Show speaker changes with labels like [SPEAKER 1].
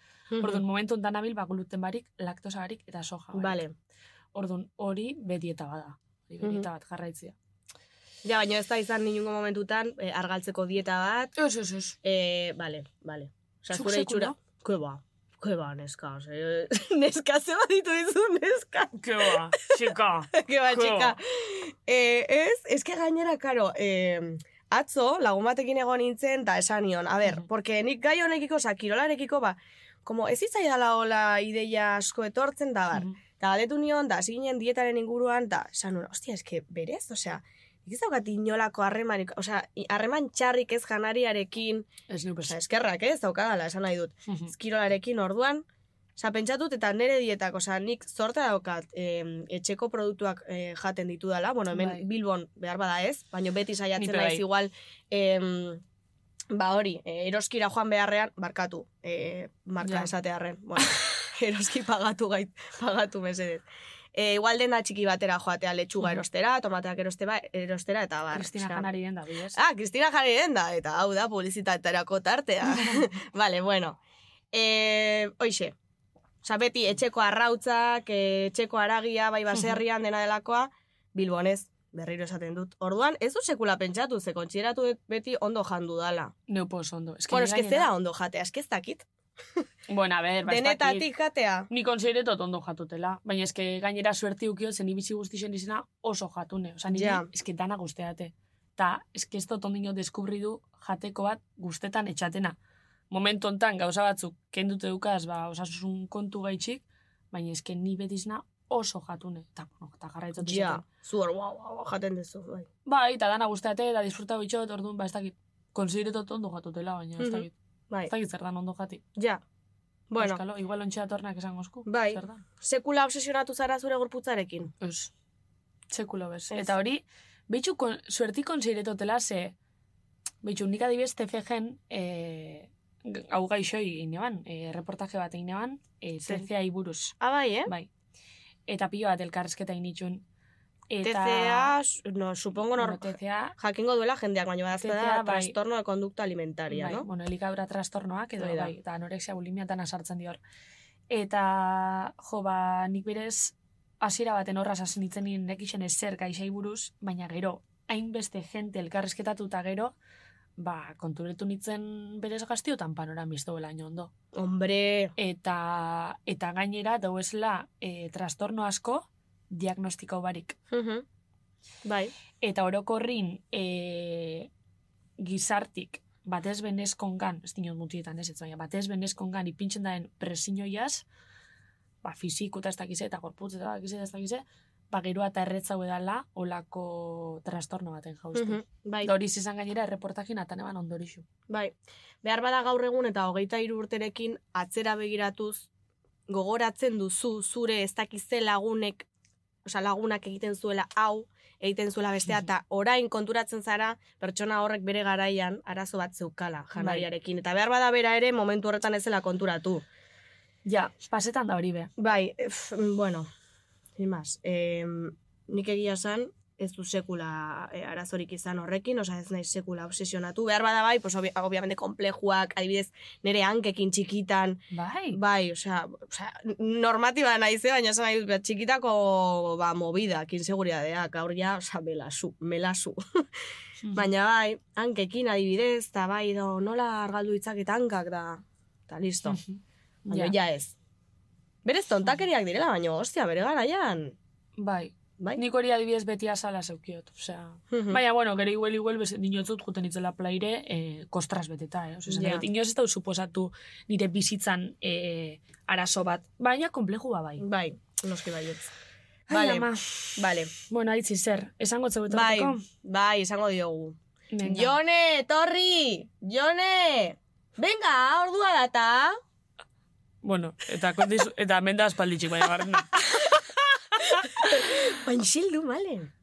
[SPEAKER 1] Mhm.
[SPEAKER 2] Orduan, momentu ondan abil, ba, gluten barik, laktosa barik eta soja barik.
[SPEAKER 1] Vale.
[SPEAKER 2] Orduan, hori bedieta bada. Hori bedieta
[SPEAKER 1] Mhm.
[SPEAKER 2] bat jarraitzia.
[SPEAKER 1] Ja, baina ez da izan ningún momentutan eh, argaltzeko dieta bat.
[SPEAKER 2] Ez, ez, ez.
[SPEAKER 1] Eh, vale, vale. Osa,
[SPEAKER 2] Zuk
[SPEAKER 1] zure
[SPEAKER 2] sekula?
[SPEAKER 1] itxura. Kueba. Kueba, ba, neska. Ose, eh, neska ze bat ditu dizu, neska.
[SPEAKER 2] Keba, txika.
[SPEAKER 1] Kueba,
[SPEAKER 2] Keba.
[SPEAKER 1] txika. Eh, ez, ez que gainera, karo, eh, atzo, lagun batekin egon nintzen, da esan nion. A ber,
[SPEAKER 2] Mhm.
[SPEAKER 1] porque nik gai honekiko, osa, kirolarekiko, ba, como ez itzaidala hola ideia asko etortzen
[SPEAKER 2] Mhm.
[SPEAKER 1] da, bar. Eta galdetu nion, da, hasi ginen dietaren inguruan, da, esan nuen, ostia, eske berez, osea, nik ez daukat inolako harremanik, osea, i- harreman txarrik ez janariarekin,
[SPEAKER 2] Ez Mhm. neu besa.
[SPEAKER 1] osea, eskerrak ez daukadala, esan nahi dut,
[SPEAKER 2] Mm.
[SPEAKER 1] ezkirolarekin orduan, osea, pentsatut eta nire dietak, osea, nik zorte daukat em, etxeko produktuak eh, jaten ditudala, bueno, hemen
[SPEAKER 2] Bai.
[SPEAKER 1] Bilbon behar bada ez, baina beti saiatzen
[SPEAKER 2] Nipe
[SPEAKER 1] naiz
[SPEAKER 2] bai.
[SPEAKER 1] igual, em, ba hori, eh, eroskira joan beharrean, barkatu, eh, marka
[SPEAKER 2] Ja.
[SPEAKER 1] esatearren, bueno, eroski pagatu gait, pagatu mesedez. E, igual denda txiki batera joatea letxuga
[SPEAKER 2] Mhm.
[SPEAKER 1] erostera, tomateak erosteba, erostera eta bar.
[SPEAKER 2] Kristina
[SPEAKER 1] osea.
[SPEAKER 2] janari den da, bidez.
[SPEAKER 1] Ah, Kristina Jari denda, eta hau da publizitaterako tartea. vale, bueno. E, oixe, Osa, beti etxeko arrautzak, eh, etxeko aragia, bai baserrian dena delakoa, Bilbonez, berriro esaten dut. Orduan, ez du sekula pentsatu, ze kontsideratu dut beti ondo jandu dala.
[SPEAKER 2] Neu pos ondo. Ez
[SPEAKER 1] Bueno, eske zera ondo jatea, eske ez dakit.
[SPEAKER 2] Bueno, a ber, ba, ez dakit.
[SPEAKER 1] Denetatik jatea.
[SPEAKER 2] Ni konsideretot ondo jatutela, baina eske gainera suerti ukio zen ibizi guztixen izena oso jatune. Osa, nire
[SPEAKER 1] Ja.
[SPEAKER 2] eske dana guzteate. Ta eske ez dut ondino deskubridu jateko bat guztetan etxatena. Momentu hontan gauza batzuk kendute dukaz, ba, osasun kontu gaitxik, baina eske ni betizna oso jatune. Ta, bueno, ta jarraitzot
[SPEAKER 1] Ja, zuor, wow, wow, jaten duzu. Bai.
[SPEAKER 2] Bai, eta dana guzteate, eta disfruta bitxot, orduan, ba, ez dakit. Konsideretot ondo jatutela, baina ez
[SPEAKER 1] Mhm.
[SPEAKER 2] dakit.
[SPEAKER 1] Bai,
[SPEAKER 2] Ez dakit zer dan ondo jati.
[SPEAKER 1] ja. Bueno,
[SPEAKER 2] Euskalo, igual ontsia datornak esango esku.
[SPEAKER 1] Bai.
[SPEAKER 2] Zer dan?
[SPEAKER 1] sekula obsesionatu zara zure gorputzarekin.
[SPEAKER 2] Ez. Txekulo bez.
[SPEAKER 1] Ez.
[SPEAKER 2] Eta hori, bitxu kon, suerti konsiretotela ze, bitxu, nik adibidez TFG-en e, hau gaixo egin eban, e, reportaje bat egin eban, e,
[SPEAKER 1] Zer?
[SPEAKER 2] TCA buruz.
[SPEAKER 1] Ah, bai, eh?
[SPEAKER 2] Bai. Eta pilo bat elkarrezketa egin itxun. Eta,
[SPEAKER 1] TCA, su- no, supongo
[SPEAKER 2] bueno,
[SPEAKER 1] nor,
[SPEAKER 2] TCA,
[SPEAKER 1] jakingo duela jendeak, baina badazta da
[SPEAKER 2] TCA, bai.
[SPEAKER 1] trastorno de conducta alimentaria,
[SPEAKER 2] bai,
[SPEAKER 1] no?
[SPEAKER 2] bueno, elikadura trastornoak edo,
[SPEAKER 1] Hori da.
[SPEAKER 2] bai, eta anorexia bulimia tan asartzen dior. Eta, jo, ba, nik berez, hasiera baten horraz hasi nintzen nien nekixen ezer gaixai buruz, baina gero, hainbeste jente elkarrezketatuta gero, ba, konturetu nintzen berez gaztiotan panoran biztoela ondo.
[SPEAKER 1] Hombre,
[SPEAKER 2] Eta, eta gainera, dauezela, e, trastorno asko, diagnostiko barik.
[SPEAKER 1] mhm. bai,
[SPEAKER 2] Eta orokorrin e, gizartik batez benezkongan, ez dinot mutietan ez, ez baina batez benezkongan ipintzen daen presinioiaz, ba, fiziko eta ez dakize, eta gorputz eta dakize, ez dakize, ba, geroa eta erretzau edala olako trastorno baten jauztu.
[SPEAKER 1] mhm,
[SPEAKER 2] Mm
[SPEAKER 1] bai,
[SPEAKER 2] Doriz izan gainera erreportajin atan eban ondorixu.
[SPEAKER 1] bai. Behar bada gaur egun eta hogeita hiru urterekin atzera begiratuz gogoratzen duzu zure ez dakize lagunek, osea lagunak egiten zuela hau, egiten zuela bestea, eta orain konturatzen zara pertsona horrek bere garaian arazo bat zeukala janariarekin. Eta behar bada bera ere momentu horretan ez zela konturatu.
[SPEAKER 2] Ja, pasetan da hori be.
[SPEAKER 1] Bai, ef, bueno, sin más. Eh, nik egia esan, ez du sekula eh, arazorik izan horrekin, osa ez naiz sekula obsesionatu. Behar bada bai, pues, obvia- obviamente, komplejuak, adibidez, nire hankekin txikitan,
[SPEAKER 2] Bai.
[SPEAKER 1] bai, osea, osea normatiba naiz, eh, baina esan nahi dut, ba, txikitako, ba, movidak, inseguridadeak, gaur ja, osea, melazu, melazu.
[SPEAKER 2] Mm.
[SPEAKER 1] Baina bai, hankekin adibidez, eta bai, do, nola argaldu ditzaket hankak da, eta listo.
[SPEAKER 2] Mhm.
[SPEAKER 1] Baina ja ez. Berez tontakeriak direla, baina ostia, bere garaian.
[SPEAKER 2] Bai.
[SPEAKER 1] Bai.
[SPEAKER 2] Nik hori adibidez beti azala zeukiot, osea...
[SPEAKER 1] Mhm.
[SPEAKER 2] Baina, bueno, gero igual, igual, bez- dinotzut juten itzela plaire, eh, kostras beteta, eh? Ose,
[SPEAKER 1] Ja.
[SPEAKER 2] yeah. Inoz ez da suposatu nire bizitzan eh, arazo bat, baina kompleju ba bai.
[SPEAKER 1] Bai, noski baiet.
[SPEAKER 2] Ai,
[SPEAKER 1] Vale,
[SPEAKER 2] ama.
[SPEAKER 1] vale.
[SPEAKER 2] Bueno, aitzi zer, esango tzebetu
[SPEAKER 1] Bai, bai, izango diogu.
[SPEAKER 2] Venga.
[SPEAKER 1] Jone, etorri! Jone! Venga, ordua data!
[SPEAKER 2] Bueno, eta, kontiz, eta menda aspalditxik baina barrena.
[SPEAKER 1] Bain xildu, male.